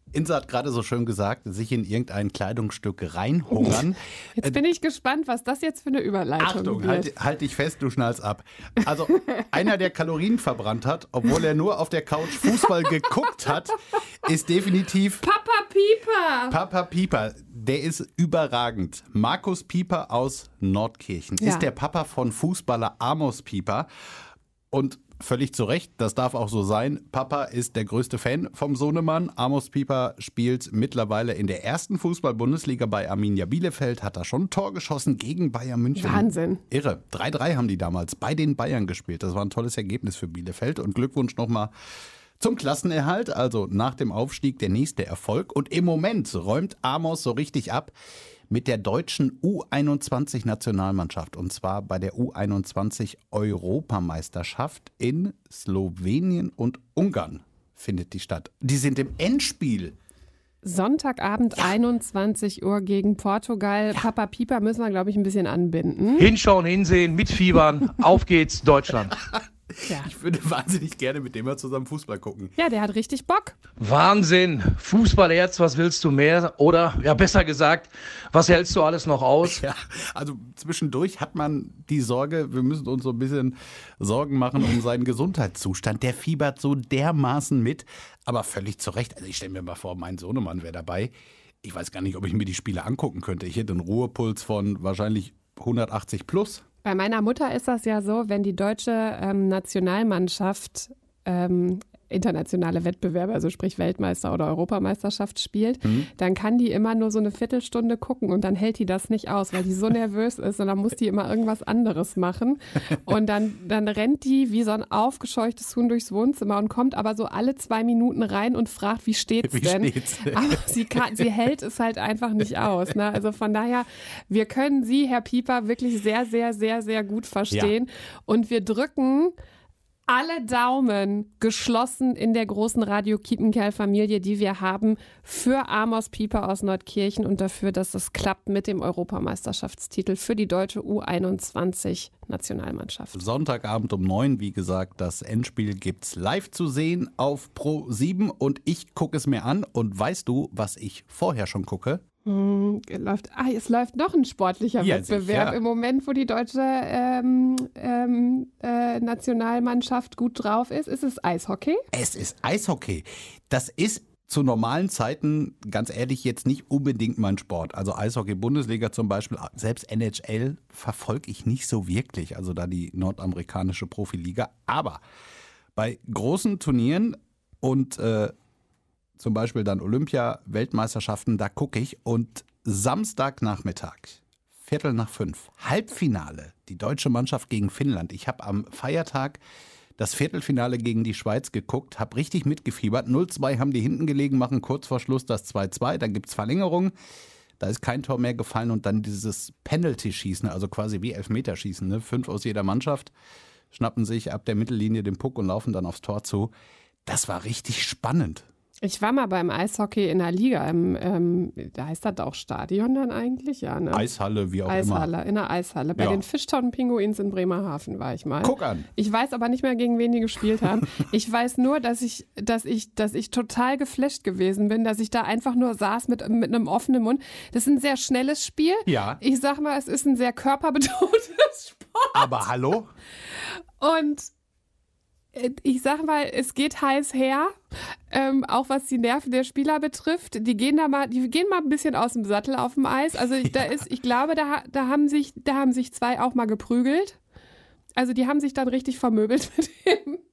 Insa hat gerade so schön gesagt, sich in irgendein Kleidungsstück reinhungern. Jetzt bin ich gespannt, was das jetzt für eine Überleitung Achtung, wird. halt, halt dich fest, du schnallst ab. Also einer, der Kalorien verbrannt hat, obwohl er nur auf der Couch Fußball geguckt hat, ist definitiv Papa Pieper. Papa Pieper. Der ist überragend. Markus Pieper aus Nordkirchen Ja. ist der Papa von Fußballer Amos Pieper. Und völlig zu Recht, das darf auch so sein. Papa ist der größte Fan vom Sohnemann. Amos Pieper spielt mittlerweile in der ersten Fußball-Bundesliga bei Arminia Bielefeld, hat da schon ein Tor geschossen gegen Bayern München. Wahnsinn. Irre. 3-3 haben die damals bei den Bayern gespielt. Das war ein tolles Ergebnis für Bielefeld und Glückwunsch nochmal zum Klassenerhalt, also nach dem Aufstieg der nächste Erfolg. Und im Moment räumt Amos so richtig ab mit der deutschen U21-Nationalmannschaft. Und zwar bei der U21-Europameisterschaft in Slowenien und Ungarn findet die statt. Die sind im Endspiel. Sonntagabend 21 Uhr gegen Portugal. Papa Pieper müssen wir, glaube ich, ein bisschen anbinden. Hinschauen, hinsehen, mitfiebern. Auf geht's, Deutschland. Ja. Ich würde wahnsinnig gerne mit dem mal zusammen Fußball gucken. ja, der hat richtig Bock. Wahnsinn. Fußballerz, was willst du mehr? Oder, ja, besser gesagt, was hältst du alles noch aus? Ja, also zwischendurch hat man die Sorge, wir müssen uns so ein bisschen Sorgen machen um seinen Gesundheitszustand. Der fiebert so dermaßen mit, aber völlig zu Recht. Also ich stelle mir mal vor, mein Sohnemann wäre dabei. Ich weiß gar nicht, ob ich mir die Spiele angucken könnte. Ich hätte einen Ruhepuls von wahrscheinlich 180 plus. Bei meiner Mutter ist das ja so, wenn die deutsche ähm, Nationalmannschaft ähm, internationale Wettbewerbe, also sprich Weltmeister oder Europameisterschaft spielt, dann kann die immer nur so eine Viertelstunde gucken und dann hält die das nicht aus, weil die so nervös ist und dann muss die immer irgendwas anderes machen. Und dann, dann rennt die wie so ein aufgescheuchtes Huhn durchs Wohnzimmer und kommt aber so alle zwei Minuten rein und fragt, wie steht's Wie denn? steht's? Aber sie, kann, sie hält es halt einfach nicht aus. Ne? Also von daher, wir können Sie, Herr Pieper, wirklich sehr, sehr, sehr, sehr gut verstehen. Und wir drücken alle Daumen geschlossen in der großen Radio Kiepenkerl-Familie, die wir haben, für Amos Pieper aus Nordkirchen und dafür, dass es klappt mit dem Europameisterschaftstitel für die deutsche U21-Nationalmannschaft. Sonntagabend um 9, wie gesagt, das Endspiel gibt's live zu sehen auf Pro 7 und ich gucke es mir an und weißt du, was ich vorher schon gucke? Hm, läuft, ah, es läuft noch ein sportlicher Ja, Wettbewerb sicher. im Moment, wo die deutsche ähm, ähm, äh, Nationalmannschaft gut drauf ist. Ist es Eishockey? Es ist Eishockey. Das ist zu normalen Zeiten, ganz ehrlich, jetzt nicht unbedingt mein Sport. Also Eishockey-Bundesliga zum Beispiel, selbst NHL verfolge ich nicht so wirklich. Also da die nordamerikanische Profiliga. Aber bei großen Turnieren und äh, zum Beispiel dann Olympia-Weltmeisterschaften, da gucke ich und Samstagnachmittag, Viertel nach fünf, Halbfinale, die deutsche Mannschaft gegen Finnland. Ich habe am Feiertag das Viertelfinale gegen die Schweiz geguckt, habe richtig mitgefiebert. 0-2 haben die hinten gelegen, machen kurz vor Schluss das 2-2, dann gibt es Verlängerung. Da ist kein Tor mehr gefallen und dann dieses Penalty-Schießen, also quasi wie Elfmeterschießen, ne? fünf aus jeder Mannschaft, schnappen sich ab der Mittellinie den Puck und laufen dann aufs Tor zu. Das war richtig spannend. Ich war mal beim Eishockey in der Liga. Im, ähm, da heißt das auch Stadion dann eigentlich? Ja, ne? Eishalle, wie auch Eishalle, immer. in der Eishalle. Bei Ja. den Fishtown Pinguins in Bremerhaven war ich mal. Guck an. Ich weiß aber nicht mehr, gegen wen die gespielt haben. Ich weiß nur, dass ich, dass ich, dass ich total geflasht gewesen bin, dass ich da einfach nur saß mit, mit einem offenen Mund. Das ist ein sehr schnelles Spiel. Ja. Ich sag mal, es ist ein sehr körperbetontes Sport. Aber hallo? Und ich sag mal, es geht heiß her, ähm, auch was die Nerven der Spieler betrifft. Die gehen da mal, die gehen mal ein bisschen aus dem Sattel auf dem Eis. Also da ist, ich glaube, da, da haben sich, da haben sich zwei auch mal geprügelt. Also die haben sich dann richtig vermöbelt mit dem.